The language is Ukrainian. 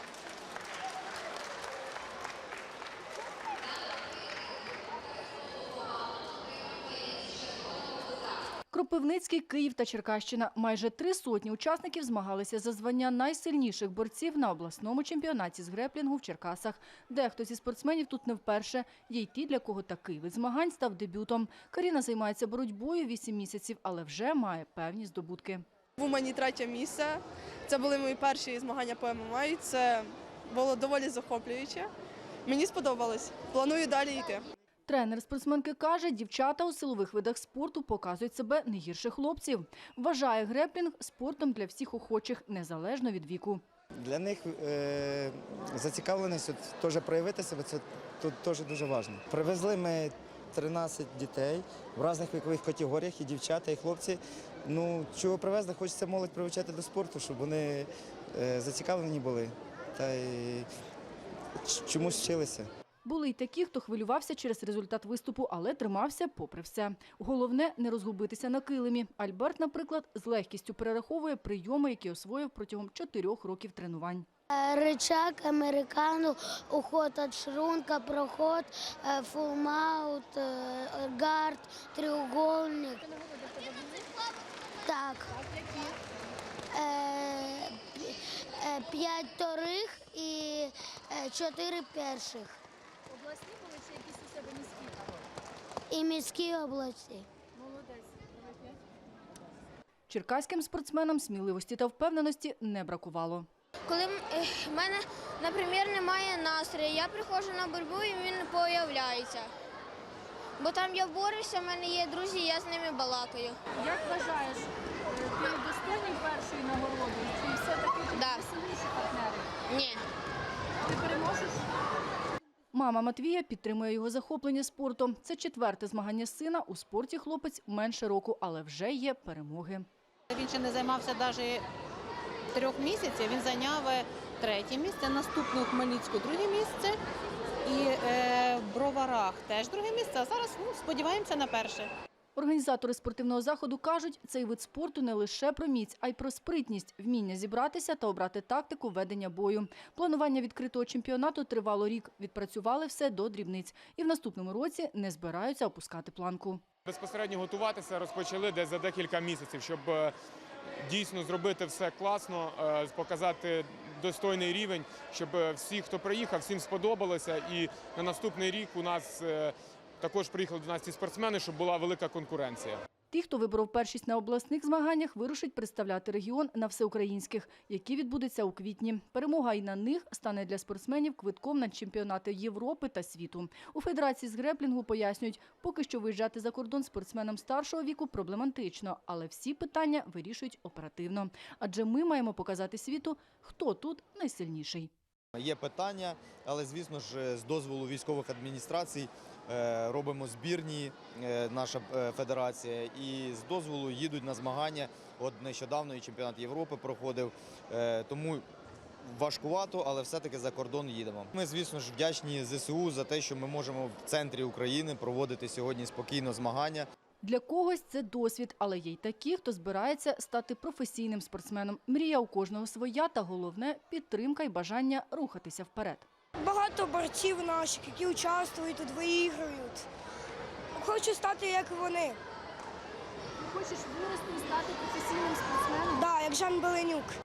Кропивницький, Київ та Черкащина. Майже три сотні учасників змагалися за звання найсильніших борців на обласному чемпіонаті з греплінгу в Черкасах. Дехто зі спортсменів тут не вперше. Є й ті, для кого такий вид змагань став дебютом. Каріна займається боротьбою 8 місяців, але вже має певні здобутки. В Умані третє місце. Це були мої перші змагання по ММА. і Це було доволі захоплююче. Мені сподобалось. Планую далі йти. Тренер спортсменки каже, дівчата у силових видах спорту показують себе не гірше хлопців. Вважає греплінг спортом для всіх охочих, незалежно від віку. Для них е, зацікавленість теж проявити себе, це тут теж дуже важливо. Привезли ми 13 дітей в різних вікових категоріях, і дівчата, і хлопці. Ну, чого привезли, хочеться молодь привчати до спорту, щоб вони е, зацікавлені були та й чомусь вчилися. Були й такі, хто хвилювався через результат виступу, але тримався попри все. Головне – не розгубитися на килимі. Альберт, наприклад, з легкістю перераховує прийоми, які освоїв протягом чотирьох років тренувань. Е, Рычаг, американу, уход от шрунка, проход, е, фулмаут, е, гард, треугольник. Так. П'ять вторих і чотири перших. Обласні були чи якісь у себе міські? І міські області. Молодець. Черкаським спортсменам сміливості та впевненості не бракувало. Коли е, в мене, наприклад, немає настрою, я приходжу на боротьбу і він появляється. Бо там я борюся, в мене є друзі, я з ними балакаю. Як вважаєш, е, ти достойний першої нагороди? Чи все-таки Да. сильніші Мама Матвія підтримує його захоплення спортом. Це четверте змагання сина. У спорті хлопець менше року, але вже є перемоги. Він ще не займався навіть трьох місяців. Він зайняв е, третє місце, наступне у Хмельницьку друге місце. І е, в Броварах теж друге місце. А зараз ну, сподіваємося на перше. Організатори спортивного заходу кажуть, цей вид спорту не лише про міць, а й про спритність, вміння зібратися та обрати тактику ведення бою. Планування відкритого чемпіонату тривало рік. Відпрацювали все до дрібниць. І в наступному році не збираються опускати планку. Безпосередньо готуватися розпочали десь за декілька місяців, щоб е, дійсно зробити все класно, е, показати достойний рівень, щоб е, всі, хто приїхав, всім сподобалося. І на наступний рік у нас також приїхали до нас ці спортсмени, щоб була велика конкуренція. Ті, хто виборов першість на обласних змаганнях, вирушать представляти регіон на всеукраїнських, які відбудуться у квітні. Перемога і на них стане для спортсменів квитком на чемпіонати Європи та світу. У Федерації з греплінгу пояснюють, поки що виїжджати за кордон спортсменам старшого віку проблематично, але всі питання вирішують оперативно. Адже ми маємо показати світу, хто тут найсильніший. Є питання, але звісно ж з дозволу військових адміністрацій робимо збірні, е, наша е, федерація, і з дозволу їдуть на змагання. От нещодавно і чемпіонат Європи проходив, е, тому важкувато, але все-таки за кордон їдемо. Ми, звісно ж, вдячні ЗСУ за те, що ми можемо в центрі України проводити сьогодні спокійно змагання. Для когось це досвід, але є й такі, хто збирається стати професійним спортсменом. Мрія у кожного своя, та головне підтримка і бажання рухатися вперед. Багато борців наших, які участвують тут, виіграють. Хочу стати як вони. Ти хочеш вирости і стати професійним спортсменом? Да, як Жан Беленюк.